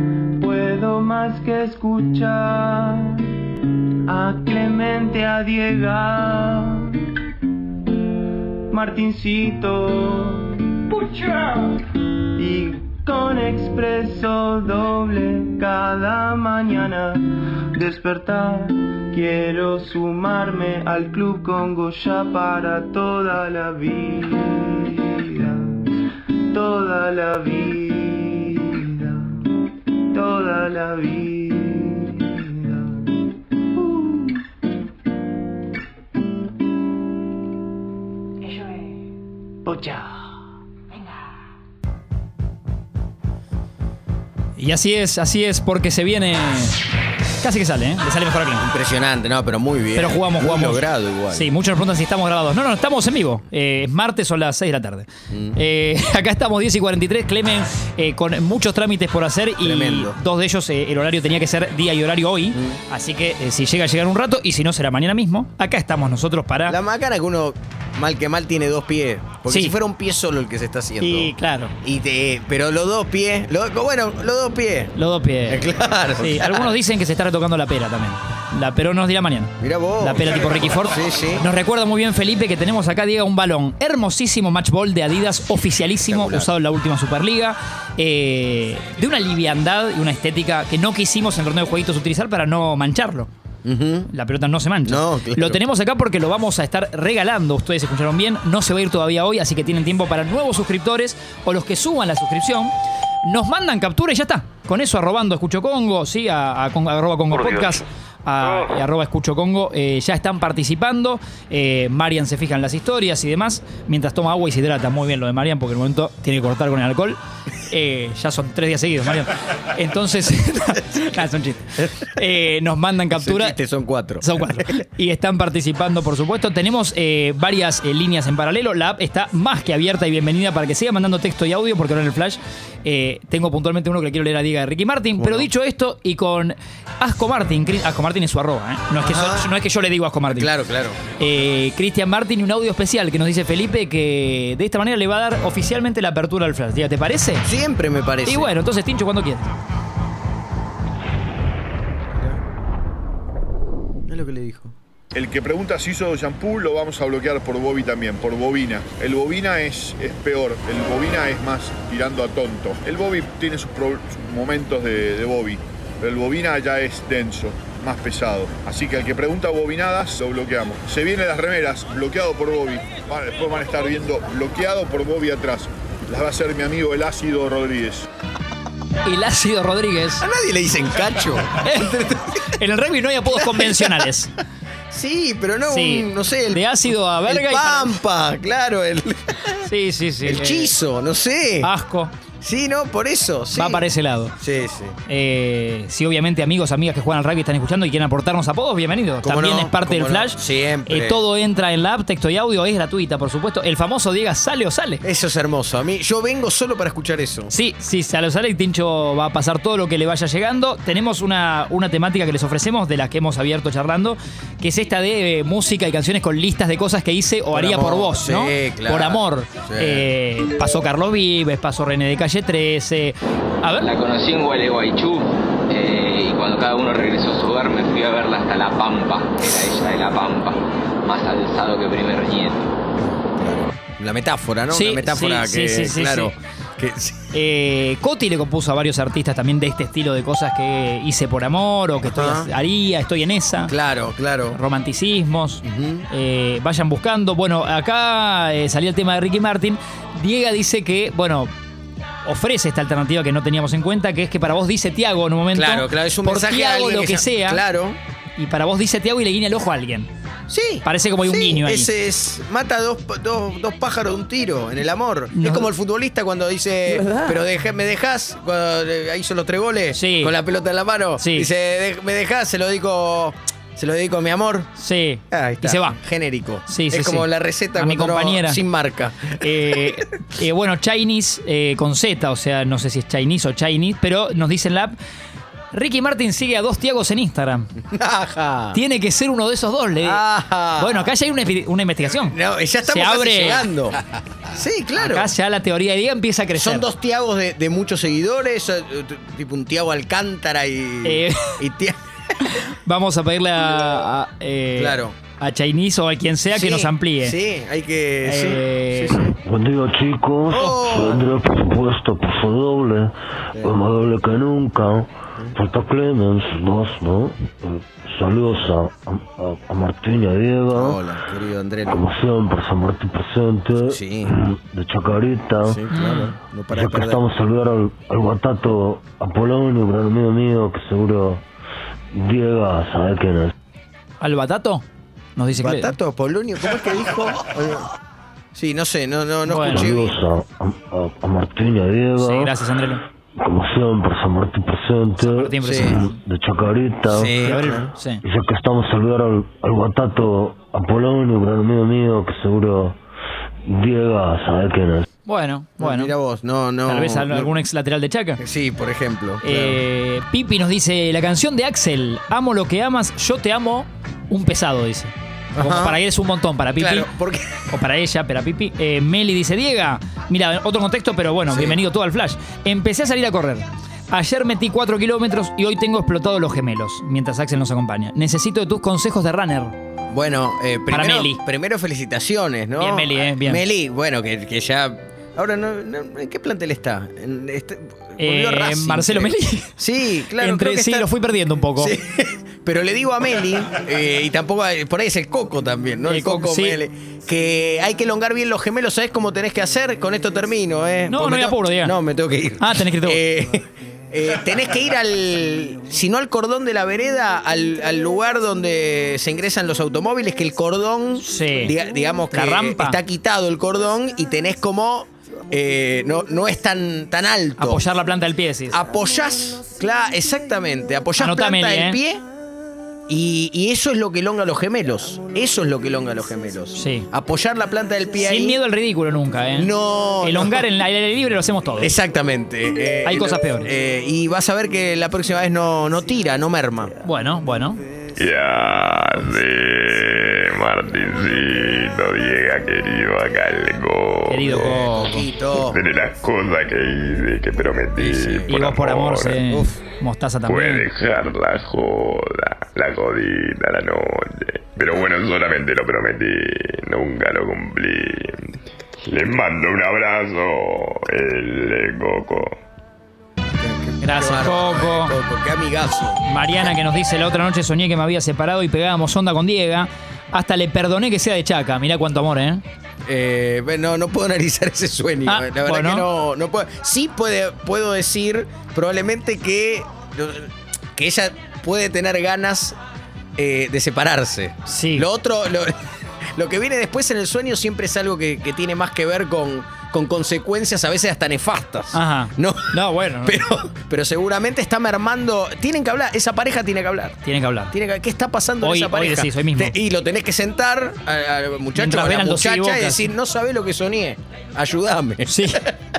puedo más que escuchar a Clemente Adiega, Martincito ¡Pucha! y con expreso doble cada mañana despertar. Quiero sumarme al club con Goya para toda la vida, toda la vida, toda la vida. Ello es. Pocha. Venga. Y así es, así es, porque se viene. Casi que sale, ¿eh? Le sale mejor a Clemente. Impresionante, no, pero muy bien. Pero jugamos, Muy jugamos. logrado igual. Sí, muchos nos preguntan si estamos grabados. No, no, estamos en vivo. Eh, es martes, son las 6 de la tarde. Mm. Eh, acá estamos 10 y 43, Clemen, eh, con muchos trámites por hacer y Tremendo. Mm. dos de ellos eh, el horario tenía que ser día y horario hoy. Así que eh, si llega a llegar un rato y si no será mañana mismo, acá estamos nosotros para... La macana que uno, mal que mal, tiene dos pies. Porque Sí. si fuera un pie solo el que se está haciendo. y claro, Y te, pero los dos pies, los- bueno, los dos pies. los dos pies. Eh, claro, Sí, claro. Algunos dicen que se está retocando la pera también. La pero nos dirá mañana. Mirá vos. La pera tipo Ricky Ford. Sí, sí. Nos recuerda muy bien Felipe que tenemos acá, Diego, un balón. Hermosísimo match ball de Adidas, oficialísimo, Espectacular. usado en la última Superliga. Eh, de una liviandad y una estética que no quisimos en torneo de jueguitos utilizar para no mancharlo. Ujú. La pelota no se mancha. No, claro. Lo tenemos acá porque lo vamos a estar regalando. Ustedes escucharon bien. No se va a ir todavía hoy, así que tienen tiempo para nuevos suscriptores o los que suban la suscripción. Nos mandan captura y ya está. Con eso arrobando Escucho Congo, sí, a, a con- arroba Congo Por Dios. Oh. Podcast. a- y arroba escucho Congo, eh, ya están participando. Eh, Marian se fija en las historias y demás. Mientras toma agua y se hidrata. Muy bien lo de Marian, porque en el momento tiene que cortar con el alcohol. Eh, ya son tres días seguidos, Marian. Entonces, nada, es un chiste. Eh, nos mandan captura. Este son cuatro. Son cuatro. Y están participando, por supuesto. Tenemos eh, varias eh, líneas en paralelo. La app está más que abierta y bienvenida para que siga mandando texto y audio, porque ahora en el flash eh, tengo puntualmente uno que le quiero leer a Diga de Ricky Martin. Pero dicho esto, y con Asco Martin, Cri- Asco Martin es su arroba, ¿eh? no, es que so- Ajá. no es que yo le digo Asco Martin. Claro, claro. Eh, Cristian Martin y un audio especial que nos dice Felipe que de esta manera le va a dar oficialmente la apertura al flash. Diga, ¿te parece? Siempre me parece. Y bueno, entonces Tincho cuando quieras. Es lo que le dijo. El que pregunta si hizo shampoo lo vamos a bloquear por Bobby también, por Bobina. El Bobina es, es peor, el Bobina es más tirando a tonto. El Bobby tiene sus, pro- sus momentos de, de Bobby, pero el Bobina ya es denso, más pesado. Así que al que pregunta Bobinadas lo bloqueamos. Se vienen las remeras, bloqueado por Bobby. Va- Después van a estar viendo bloqueado por Bobby atrás. Las va a hacer mi amigo el ácido Rodríguez. El ácido Rodríguez. A nadie le dicen cacho. Eh. en el rugby no hay apodos convencionales. Sí, pero no Sí. un, no sé, el, de ácido a verga el y para- pampa, claro, el, Sí, sí, sí. el Eh, chizo, no sé. Asco. Sí, no, por eso. sí. Va para ese lado. Sí, sí. Eh, si obviamente amigos, amigas que juegan al rugby están escuchando y quieren aportarnos apodos, bienvenidos. Cómo También no, es parte del cómo no. flash. Siempre. Eh, todo entra en la app, texto y audio, es gratuita, por supuesto. El famoso Diga sale o sale. Eso es hermoso. A mí, yo vengo solo para escuchar eso. Sí, sí, sale o sale. Tincho va a pasar todo lo que le vaya llegando. Tenemos una, una temática que les ofrecemos, de la que hemos abierto charlando, que es esta de eh, música y canciones con listas de cosas que hice o Por haría por amor, vos, ¿no? sí, claro. Por amor. Sí. Eh, pasó Carlos Vives, pasó René de Calle 13. A ver. La conocí en Gualeguaychú eh, y cuando cada uno regresó a su hogar me fui a verla hasta La Pampa. Era ella de La Pampa, más alzado que primer nieto. La metáfora, ¿no? Sí, Una metáfora sí, que, sí, sí, sí, claro. sí. que- sí. Eh, Coti le compuso a varios artistas también de este estilo de cosas que hice por amor o que estoy Ajá. haría, estoy en esa. Claro, Mm. claro. Romanticismos. Eh, vayan buscando. Bueno, acá eh, salía el tema de Ricky Martin. Diega dice que, bueno, ofrece esta alternativa que no teníamos en cuenta, que es que para vos dice Tiago en un momento. Claro, claro, es un por mensaje a Tiago alguien lo que, que se- sea. Claro. Y para vos dice Tiago y le guiña el ojo a alguien. Sí. Parece como hay un Sí, guiño ahí. Ese es. Mata dos, dos, dos pájaros de un tiro en el amor. No. Es como el futbolista cuando dice. Pero dejé- me dejás. Cuando eh, hizo los tres goles. Sí. Con la pelota en la mano. Sí. Dice, "De- me dejás, se lo dedico. Se lo dedico a mi amor. Sí. Ahí está. Y se va. Genérico. Sí, es sí, como sí. la receta A mi cuando no- compañera. sin marca. Eh, eh, bueno, Chinese eh, con Z, o sea, no sé si es Chinese o Chinese, pero nos dice en la app. Ricky Martin sigue a dos Tiagos en Instagram. Ajá. Ah. Tiene que ser uno de esos dos. le- Ajá. Bueno, acá ya hay una, epi- una investigación. No, ya estamos Se casi abre. llegando. Sí, claro. Acá ya la teoría de Diego empieza a crecer. Son dos Tiagos de, de muchos seguidores, eh, t- tipo un Tiago Alcántara y. Eh. y Tia- Vamos a pedirle a, a, eh, Claro. a Chinese o a quien sea que Sí, nos amplíe. Sí, hay que. sí, Eh. sí, sí. Buen día chicos, Oh. vendrá presupuesto por su doble, pues más doble que nunca. Falta Clemens, vos, ¿no? Eh, Saludos a, a, a Martín y a Diego. Hola, querido Andrés. Como siempre, San Martín presente. Sí. De Chacarita. Sí, Mm. claro. No para Ya de que perder. estamos a saludar al, al guatato Apolonio, un gran amigo mío que seguro Diego sabe quién es. ¿Al Batato? Nos dice que- ¿Batato Polonio? ¿Cómo es que dijo? Sí, no sé, no, no, no Bueno. escuché bien. Saludos a, a, a Martín y a Diego. Sí, gracias, Andrelo. Como siempre, San Martín presente. Martín, Sí. presente. De Chacarita. Sí, Y abrir- claro. sí. Y ya que estamos a saludar al, al guatato Apolonio, un gran amigo mío que seguro Diego sabe quién es. Bueno, bueno. Mira vos, no, no. Tal vez al- no. algún ex lateral de Chaca. Sí, por ejemplo. Eh, Pipi nos dice, la canción de Axel, Amo lo que amas, yo te amo, un pesado, dice. Como Ajá. para él es un montón, para Pipi. claro. Claro, porque. O para ella, pero a Pipi. Eh, Meli dice, Diega, mira, otro contexto, pero bueno, Sí. bienvenido todo al flash. Empecé a salir a correr. Ayer metí 4 kilómetros y hoy tengo explotados los gemelos, mientras Axel nos acompaña. Necesito de tus consejos de runner. Bueno, eh, primero, Para Meli. primero felicitaciones, ¿no? Bien, Meli, eh, bien. Meli, bueno, que, que ya. Ahora, no, no- ¿en qué plantel está? En, este- volvió Eh, Racing, Marcelo creo. Meli. Sí, claro. Entre, creo que sí, está- lo fui perdiendo un poco. Sí, Pero le digo a Meli, eh, y tampoco, por ahí es el coco también, ¿no? El, El coco, coco, sí. Meli. Que hay que elongar bien los gemelos, ¿sabes cómo tenés que hacer? Con esto termino, ¿eh? No, Porque no me hay to- apuro, Diego. No, me tengo que ir. Ah, tenés que irte vos. Eh, eh, tenés que ir al, si no al cordón de la vereda, al, al lugar donde se ingresan los automóviles, que el cordón, Sí. diga- digamos que La rampa. está quitado el cordón y tenés como, eh, no, no es tan, tan alto. Apoyar la planta del pie, decís. Apoyás, claro, exactamente. Apoyás Anotá, planta Meli, del eh. pie. Y, y eso es lo que longa a los gemelos. Eso es lo que longa a los gemelos. Sí. Apoyar la planta del pie Sin ahí. miedo al ridículo nunca, ¿eh? No, El no. hongar en la- el aire libre lo hacemos todos. Exactamente. Eh, Hay y cosas lo- peores. eh, y vas a ver que la próxima vez no, no tira, no merma. Bueno, bueno. Ya, sí, Martincito, Diego querido, acá el go. Querido Coco. Poquito. De las cosas que hice, que prometí. Y vos por amor, sí. Uf. Mostaza Puede también. dejar la joda, la jodita, la noche. Pero bueno, solamente lo prometí, nunca lo cumplí. Les mando un abrazo, el coco. Gracias, Qué bárbaro, Coco. eh, Coco, Qué amigazo. Mariana que nos dice, la otra noche soñé que me había separado y pegábamos onda con Diega. Hasta le perdoné que sea de Chaca. Mirá cuánto amor, ¿eh? Eh, bueno, no puedo analizar ese sueño. Ah, eh. la verdad bueno. que no, no puedo. Sí puede, puedo decir probablemente que, que ella puede tener ganas eh, de separarse. Sí. Lo otro, lo, lo que viene después en el sueño siempre es algo que, que tiene más que ver con, con consecuencias a veces hasta nefastas. Ajá. No, No, bueno. no. Pero, pero seguramente está mermando. Tienen que hablar, esa pareja tiene que hablar. Tienen que hablar. Tiene que- ¿Qué está pasando Hoy- en hoy esa pareja? decís, hoy mismo. Te- y lo tenés que sentar al- al muchacho Mientras o a la ven al dos y muchacha y bocas. decir, no sabés lo que soñé, ayúdame. Sí.